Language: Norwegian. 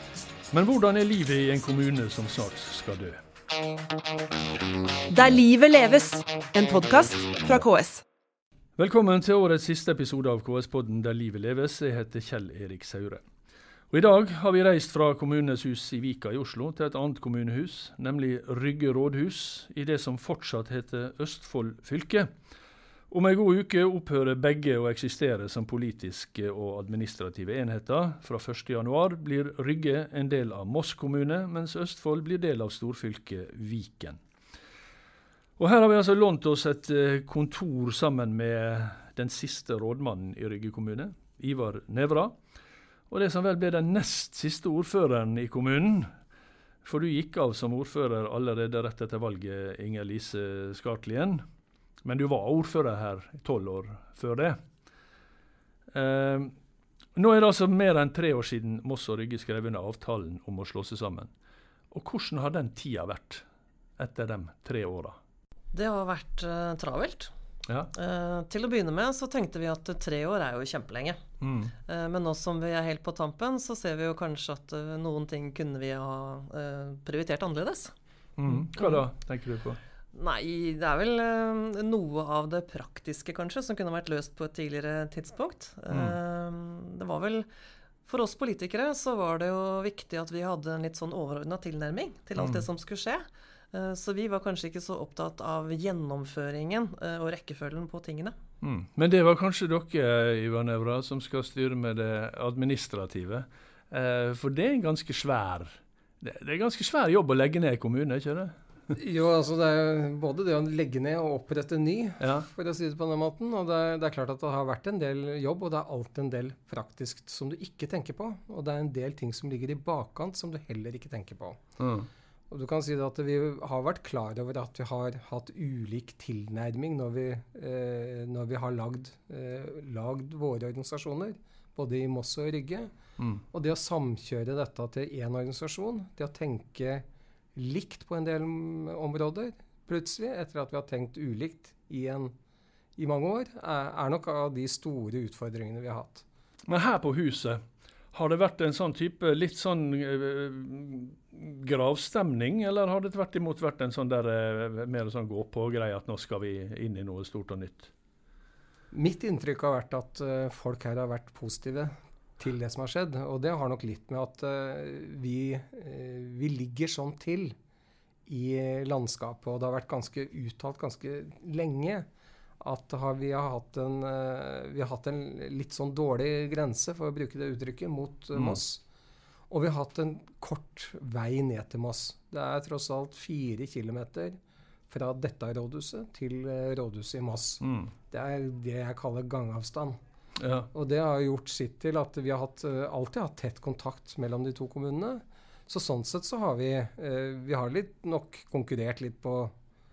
Men hvordan er livet i en kommune som snart skal dø? Der livet leves, en podkast fra KS. Velkommen til årets siste episode av KS-podden Der livet leves. Jeg heter Kjell Erik Saure. Og I dag har vi reist fra kommunenes hus i Vika i Oslo til et annet kommunehus, nemlig Rygge rådhus, i det som fortsatt heter Østfold fylke. Om ei god uke opphører begge å eksistere som politiske og administrative enheter. Fra 1.1 blir Rygge en del av Moss kommune, mens Østfold blir del av storfylket Viken. Og Her har vi altså lånt oss et eh, kontor sammen med den siste rådmannen i Rygge kommune, Ivar Nevra. Og det som vel ble den nest siste ordføreren i kommunen. For du gikk av som ordfører allerede rett etter valget, Inger Lise Skartlien. Men du var ordfører her i tolv år før det. Eh, nå er det altså mer enn tre år siden Moss og Rygge skrev under avtalen om å slå seg sammen. Og hvordan har den tida vært etter de tre åra? Det har vært eh, travelt. Ja. Eh, til å begynne med så tenkte vi at tre år er jo kjempelenge. Mm. Uh, men nå som vi er helt på tampen, så ser vi jo kanskje at noen ting kunne vi ha prioritert annerledes. Mm. Hva da, tenker du på? Nei, det er vel uh, noe av det praktiske, kanskje, som kunne vært løst på et tidligere tidspunkt. Mm. Uh, det var vel For oss politikere så var det jo viktig at vi hadde en litt sånn overordna tilnærming til alt mm. det som skulle skje. Uh, så vi var kanskje ikke så opptatt av gjennomføringen og rekkefølgen på tingene. Mm. Men det var kanskje dere, Ivar Nevra, som skal styre med det administrative. for det er en ganske svær det, det er en ganske svær jobb å legge ned kommune, ikke det? Jo, altså det er både det å legge ned og opprette ny, ja. for å si det på den måten. Og det er, det er, klart at det har vært en del jobb, og det er alltid en del praktisk som du ikke tenker på. Og det er en del ting som ligger i bakkant som du heller ikke tenker på. Mm. Og du kan si at Vi har vært klar over at vi har hatt ulik tilnærming når vi, eh, når vi har lagd, eh, lagd, våre organisasjoner, både i Moss og Rygge. Mm. Og det å samkjøre dette til én organisasjon, det å tenke likt på en del områder plutselig, etter at vi har tenkt ulikt i, en, i mange år, er, er, nok av de store utfordringene vi har hatt. Men her på huset, har det vært en sånn type litt sånn uh, gravstemning, eller har det tvert imot vært en sånn der uh, mer sånn gå-på-greie at nå skal vi inn i noe stort og nytt? Mitt inntrykk har vært at uh, folk her har vært positive til det som har skjedd. Og det har nok litt med at uh, vi, uh, vi, ligger sånn til i landskapet, og det har vært ganske uttalt ganske lenge at har vi, har hatt en, uh, vi har hatt en litt sånn dårlig grense, for å bruke det uttrykket, mot mm. Moss. Og vi har hatt en kort vei ned til Moss. Det er tross alt fire kilometer fra dette rådhuset til rådhuset i Moss. Mm. Det er det jeg kaller gangavstand. Ja. Og det har gjort sitt til at vi har hatt, uh, alltid hatt tett kontakt mellom de to kommunene. Så sånn sett så har vi uh, Vi har litt nok konkurrert litt på,